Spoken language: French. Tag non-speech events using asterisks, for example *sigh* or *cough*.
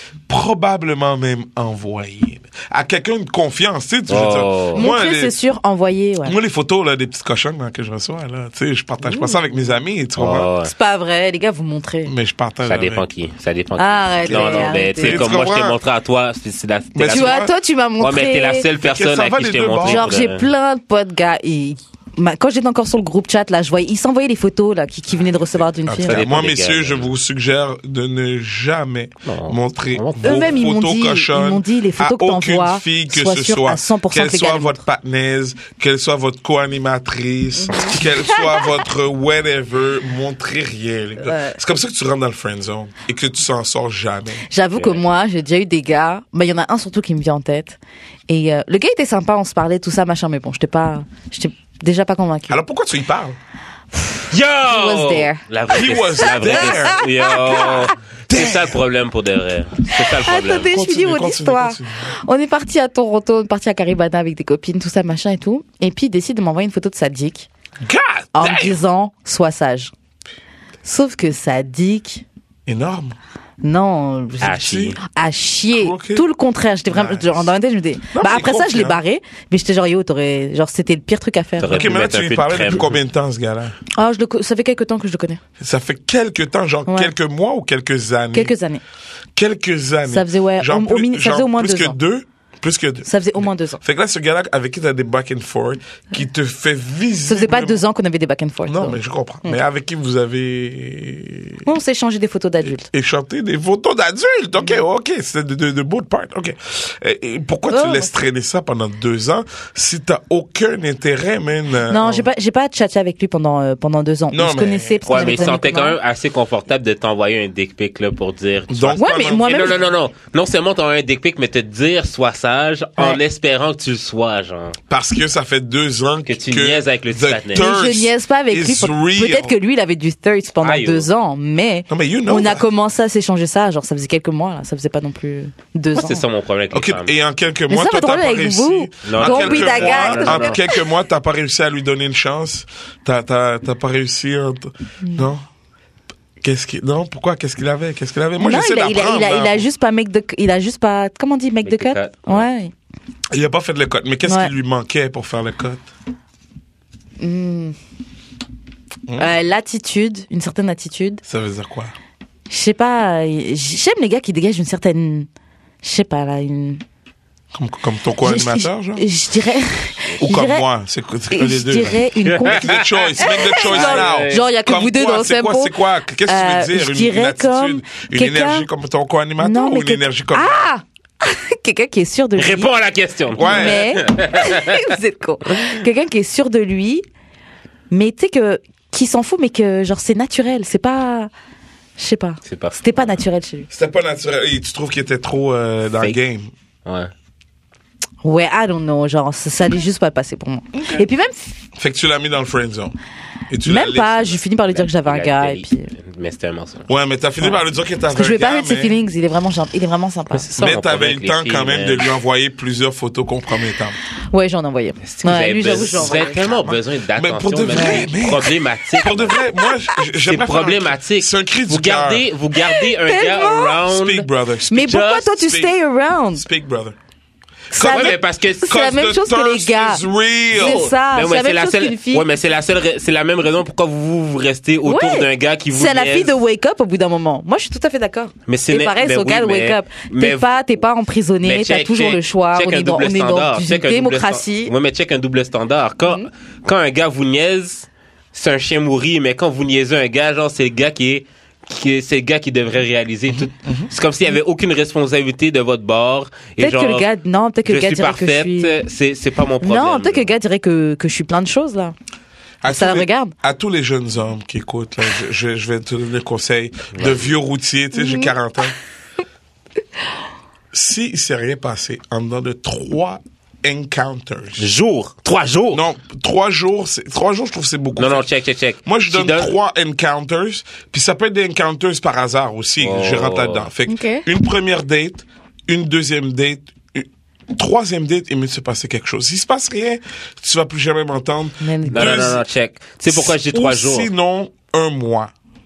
probablement même envoyé. à quelqu'un de confiance, tu sais. tu- je veux dire, Oh. moi, Montrer, les- c'est sûr, envoyer, ouais. moi, les photos là, des petites cochons là, que je reçois, là, tu sais, je partage pas ça avec mes amis, tu comprends? Ouais, ouais. C'est pas vrai, les gars, vous montrez. Mais je partage. Ah. Ça avec- dépend qui. Ça dépend qui. Arrêtez, non, non, mais arrêtez. tu sais, Tu comme moi, je t'ai comprends? montré à toi. c'est- c'est la- t'es Mais la- Tu vois, toi, tu m'as Ouais, montré. mais t'es la seule personne euh. ça à va, qui je les t'ai deux montré. bords. Genre, pour j'ai le- plein de potes, gars. Et... ma- Quand j'étais encore sur le groupe chat, là, je voyais, ils s'envoyaient les photos, là, qui, qui venaient de recevoir d'une En tout fille. cas, Ça dépend moi, des messieurs, gars, je là. vous suggère de ne jamais Non. montrer Non. vos Eux-mêmes, ils m'ont photos dit- cochonnes ils m'ont dit, les photos à que aucune t'envoies, fille que sois ce sûr soit. à 100% qu'elle que les gars soit les votre patnaise, qu'elle soit votre co-animatrice, Mhm. *laughs* qu'elle soit votre whatever, montrez rien. les gars. Ouais. C'est comme ça que tu rentres dans le friend zone et que tu s'en sors jamais. J'avoue que moi, j'ai déjà eu des gars. mais il y en a un surtout qui me vient en tête. Et euh, le gars était sympa, on se parlait, tout ça, machin. Mais bon, j'étais pas, j'étais déjà pas convaincu. Alors pourquoi tu y parles? Yo! was there. La vraie He question- was la vraie there. question- *laughs* Yo! C'est ça le problème pour de vrai. C'est ça le *laughs* problème. Attendez, je Continue, finis mon continue, histoire. continue. On est parti à Toronto, on est parti à Caribana avec des copines, tout ça, machin et tout. Et puis, il décide de m'envoyer une photo de sa dick God! en me damn! disant, sois sage. Sauf que sa dick, Énorme. non, À chier. à chier. Croquer. Tout le contraire. J'étais vraiment, Nice. genre, dans ma tête, je me dis, Non, bah mais après ça, je l'ai confiant. barré. Mais j'étais genre, yo, t'aurais, genre, c'était le pire truc à faire. T'aurais- Ok, pu maintenant, mettre un tu peu de lui parlais crème. depuis combien de temps, ce gars-là? Ah, je le, co- ça fait quelques temps que je le connais. Ça fait quelques temps, genre Ouais. quelques mois ou quelques années? Quelques années. Quelques années. Ça faisait, ouais, au- au plus- mini- ça faisait au moins plus deux que ans. deux? Plus que deux. Ça faisait au moins deux ans. Fait que là, ce gars-là, avec qui t'as des back and forth, qui te fait visiblement... Ça faisait pas deux ans qu'on avait des back and forth. Non, donc. Mm. mais je comprends. Mais avec qui vous avez On s'est changé des photos d'adultes. échanté des photos d'adultes. Mm. OK, OK, c'est de, de, de beaux parts. OK. Et, et pourquoi Oh. tu laisses traîner ça pendant deux ans si t'as aucun intérêt, man? euh, Non, j'ai pas, j'ai pas chatté avec lui pendant, euh, pendant deux ans. Non, on se mais- connaissait parce qu'on Ouais, avait mais il tourné sentait quand commun. même assez confortable de t'envoyer un dick pic, là, pour dire. tu Donc, Ouais, pas mais mal- moi- Et même- non, non, non, non. Non seulement t'as un dick pic, mais te dire sois sage en Ouais. espérant que tu le sois, genre. Parce que ça fait deux ans Que tu niaises avec le the petit patinet. thirst Mais je niaise pas avec is lui. Faut- real. Peut-être que lui, il avait du thirst pendant Aïe, deux ans, mais Non, mais you know on a that. commencé à s'échanger ça. Genre, ça faisait quelques mois, là. Ça faisait pas non plus deux Moi, ans. c'est ça mon problème avec OK, les femmes. et en quelques Mais mois, ça, toi, votre t'as pas problème avec réussi. vous. Non, en, Don't quelques be that guy. mois, en Non, non. quelques mois, t'as pas réussi à lui donner une chance. T'as, t'as, t'as pas réussi. hein, t- Mm. Non. Qu'est-ce qu'il, non, pourquoi? Qu'est-ce qu'il avait? Qu'est-ce qu'il avait? Moi, non, j'essaie il a, il, a, d'apprendre. hein. il, a, là. il a juste pas make the, il a juste pas, comment on dit, make, Make the the cut? cut, ouais. Ouais. Il a pas fait le cut. Mais qu'est-ce Ouais. qui lui manquait pour faire le cut? Hmm. Hmm. Euh, L'attitude, une certaine attitude. Ça veut dire quoi? Je sais pas, euh, j'aime les gars qui dégagent une certaine, je sais pas, là, une, Comme, comme ton co-animateur, je, genre? je- je dirais. Ou je comme dirais- moi? C'est quoi, c'est quoi les Je deux? là? *laughs* dirais une Make the compli- choice, make the choice Genre- now. genre, il y a que Comme vous deux quoi, dans C'est quoi, Sempo. c'est quoi? Qu'est-ce Euh, que tu veux je dire? Une, dirais une attitude, comme une quelqu'un- énergie comme ton co-animateur Non, mais ou une que- énergie comme... Ah *laughs* Quelqu'un qui est sûr de lui. Réponds à la question. Ouais. Mais. *laughs* Vous êtes con. Quelqu'un qui est sûr de lui, mais tu sais que. Qui s'en fout, mais que, genre, c'est naturel. C'est pas. Je sais pas. C'est pas- C'était pas naturel chez lui. C'était pas naturel. Et tu trouves qu'il était trop euh, dans le Fake. game? Ouais. Ouais, I don't know. Genre, ça, ça allait juste pas passer pour moi. Et puis même. Fait que tu l'as mis dans le friend zone. Et tu l'as Même laissé. pas. J'ai fini par lui dire que j'avais un Il a gars. Et été- puis. euh, Mais c'était un mensonge. Ouais, mais t'as fini par lui dire que t'avais Parce que je vais un pas gars, mettre ses mais- feelings. Il est vraiment, gen- il est vraiment sympa. Ouais, c'est ça, Mais mon t'avais problème le avec temps les quand filles, même de euh, mais- lui envoyer plusieurs photos compromettantes. Ouais, j'en ai envoyé. Vous avez Ouais, lui, j'avoue, besoin- j'en Vous avez tellement besoin d'attention. Mais pour de même vrai, si mais- Problématique. Pour de vrai, moi, j- C'est j'aimerais faire un- problématique. C'est un cri vous du cœur. gardez, vous gardez un gars around. Speak, brother. Speak, Mais pourquoi toi, tu speak. stay around? Speak, brother. Ça Ouais, veut- mais parce que C'est la même chose que les gars. C'est real. C'est ça. Ben ouais, c'est la même la chose seule. qu'une fille. Ouais, mais c'est la seule. ra- C'est la même raison pourquoi vous vous restez autour Ouais. d'un gars qui vous. C'est à la niaise. fille de Wake Up au bout d'un moment. Moi, je suis tout à fait d'accord. Mais c'est Et né- pareil, mais c'est au oui, gars de mais- Wake Up. mais T'es vous- pas, t'es pas emprisonné, Mais t'as check, toujours check, le choix. check On un est dans, on double est dans standard, une check un double démocratie. Mm-hmm. stand- Ouais, mais check un double standard. Quand, quand un gars vous niaise, c'est un chien mourri, mais quand vous niaisez un gars, genre, c'est le gars qui est, qui est- c'est le gars qui devrait réaliser Mm-hmm. tout. C'est comme s'il y avait aucune responsabilité de votre bord. Et Peut-être que genre, le gars, non, peut-être que je le gars suis dirait que je parfaite, suis. c'est, c'est pas mon problème. Non, peut-être que le gars dirait que, que je suis plein de choses, là. À Ça tous les- regarde. À tous les jeunes hommes qui écoutent, là, je, je- je vais te donner le conseil de vieux routier, tu sais, Mhm. j'ai 40 ans. *laughs* S'il ne s'est rien passé en dedans de trois encounters, Jour. Trois jours. non, trois jours, c'est- trois jours, je trouve que c'est beaucoup. non, non, check, check, check. Moi, je She donne does- trois encounters, puis ça peut être des encounters par hasard aussi. Oh. Je rentre là-dedans. Fait que Ok. une première date, une deuxième date, une troisième date, il me se passer quelque chose. S'il se passe rien, tu vas plus jamais m'entendre. Mais- Non, non, non, non, check. C'est pourquoi j'ai Ou trois jours. Sinon, un mois.